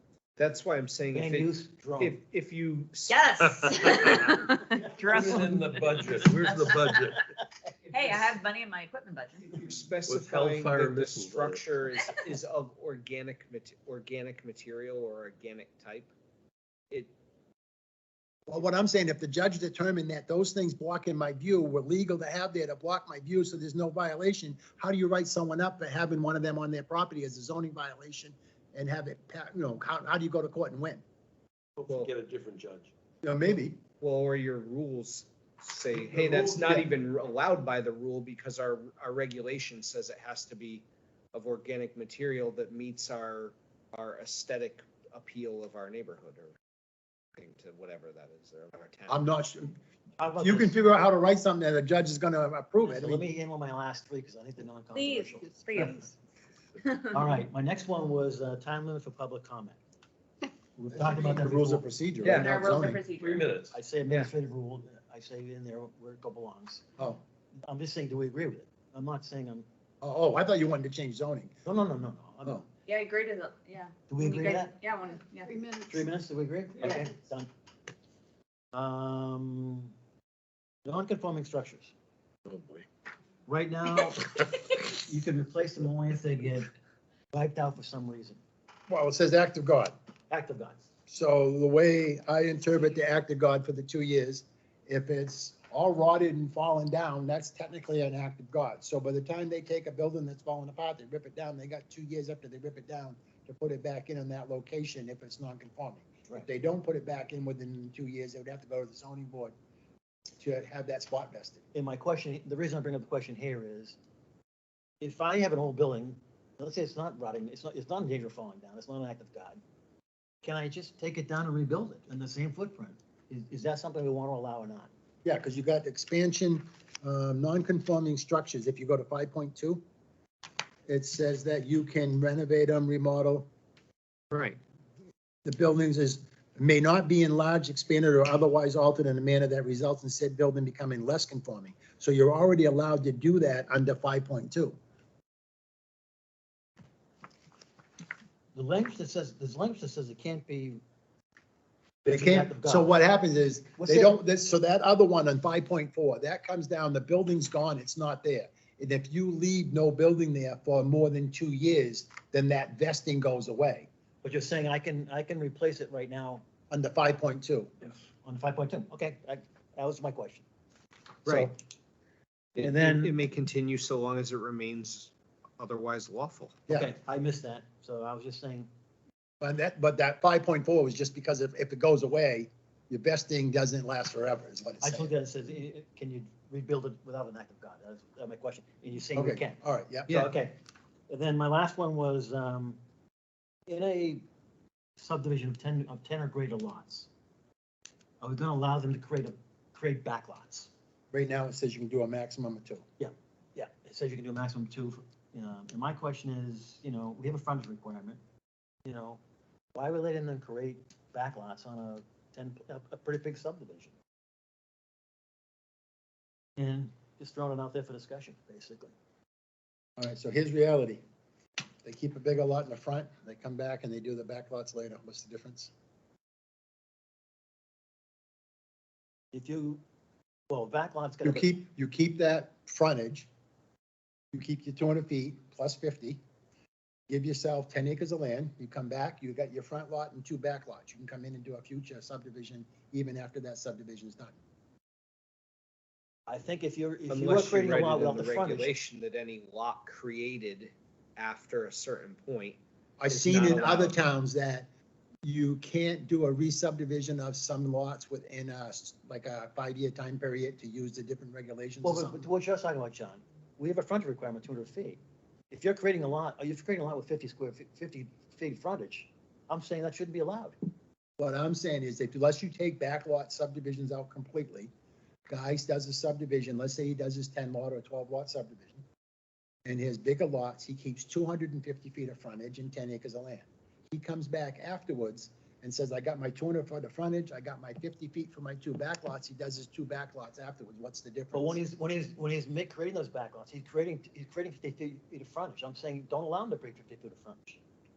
That's why I'm saying if, Land it- use if, drone. if you. Yes. Where's in the budget, where's the budget? Hey, I have money in my equipment budget. If you're Specifying hellfire that the missiles, right? structure is, is of organic, mate- organic material or organic type. It, Well, what I'm saying, if the judge determined that those things blocking my view were legal to have there to block my view, so there's no violation, how do you write someone up for having one of them on their property as a zoning violation and have it, pa- you know, how, how do you go to court and win? Hopefully get a different judge. You know, maybe. well, or your rules say, The hey, that's rules, not yeah. even allowed by the rule because our, our regulation says it has to be of organic material that meets our, our aesthetic appeal of our neighborhood or thing to whatever that is, or our town. I'm not sure. How about You can this? figure out how to write something that a judge is gonna approve it. I So Let mean, me handle my last three, because I think they're Please, non-controversial. please. All right, my next one was uh, time limit for public comment. We've talked about that The rules of before. procedure. Yeah. right? There are Not rules of zoning. Three procedure. minutes. I say administrative rule, I say in there where it belongs. Oh, I'm just saying, do we agree with it? I'm not saying I'm, oh, oh, I thought you wanted to change zoning. no, no, no, no, no. I'm- Oh. Yeah, I agree to the, yeah. Do we When you agree with guys- that? Yeah, one, yeah. Three minutes. Three minutes, do we agree? Yeah. Okay, done. Um, non-conforming structures. Oh, boy. Right now, you can replace them only if they get wiped out for some reason, Well, it says act of God. act of God. So the way I interpret the act of God for the two years, if it's all rotted and fallen down, that's technically an act of God. So by the time they take a building that's falling apart, they rip it down, they got two years after they rip it down to put it back in in that location if it's non-conforming. If Right. they don't put it back in within two years, they would have to go to the zoning board to have that spot vested. And my question, the reason I bring up the question here is, if I have an old building, let's say it's not rotting, it's not, it's not in danger of falling down, it's not an act of God. Can I just take it down and rebuild it in the same footprint? Is, is that something we want to allow or not? Yeah, because you got expansion, um, non-conforming structures, if you go to five point two, it says that you can renovate them, remodel. Right. The buildings is, may not be enlarged, expanded, or otherwise altered in a manner that results in said building becoming less conforming. So you're already allowed to do that under five point two. The language that says, there's language that says it can't be. They It's an act can't, of so God. what happens is, What's they it- don't, this, so that other one on five point four, that comes down, the building's gone, it's not there. And if you leave no building there for more than two years, then that vesting goes away But you're saying I can, I can replace it right now under five point two. on five point two, okay, that, that was my question. Right. It- And it- then- It may continue so long as it remains otherwise lawful. Yeah. Okay, I missed that, so I was just saying, But that, but that five point four was just because if, if it goes away, your vesting doesn't last forever is what it's I just looked saying. at it, it says, eh, eh, can you rebuild it without an act of God? That's that's my question, and you're saying you Okay, can. All right, yeah. So, Yeah. Okay, and then my last one was, um, in a subdivision of ten, of ten or greater lots, are we gonna allow them to create a, create backlots? Right now it says you can do a maximum of two. Yeah, it says you can do a maximum of two, um, and my question is, you know, we have a frontage requirement, you know, why are we letting them create backlots on a ten, a, a pretty big subdivision? And just throwing it out there for discussion, basically. All right, so here's reality. They keep a bigger lot in the front, they come back and they do the back lots later. What's the difference? If you, well, backlot's gonna You be. keep, you keep that frontage, you keep your two hundred feet plus fifty, give yourself ten acres of land, you come back, you got your front lot and two back lots. You can come in and do a future subdivision even after that subdivision is done. I think if you're, if you are Unless you creating a write law it without in the the frontage, regulation that any lot created after a certain point. I've It's seen not in other allowed. towns that you can't do a re-subdivision of some lots within a, s- like a five-year time period to use the different regulations well, or but- but something. what you're talking about, John, we have a frontage requirement, two hundred feet. If you're creating a lot, or you're creating a lot with fifty square, feet- fifty feet frontage, I'm saying that shouldn't be allowed. What I'm saying is that unless you take backlot subdivisions out completely, guys does a subdivision, let's say he does his ten lot or twelve lot subdivision. And his bigger lots, he keeps two hundred and fifty feet of frontage and ten acres of land. He comes back afterwards and says, I got my two hundred foot of frontage, I got my fifty feet for my two backlots. He does his two backlots afterwards. What's the difference? But when he's, when he's, when he's ma- creating those backlots, he's creating, he's creating fifty feet of frontage. I'm saying, don't allow him to break fifty feet of frontage.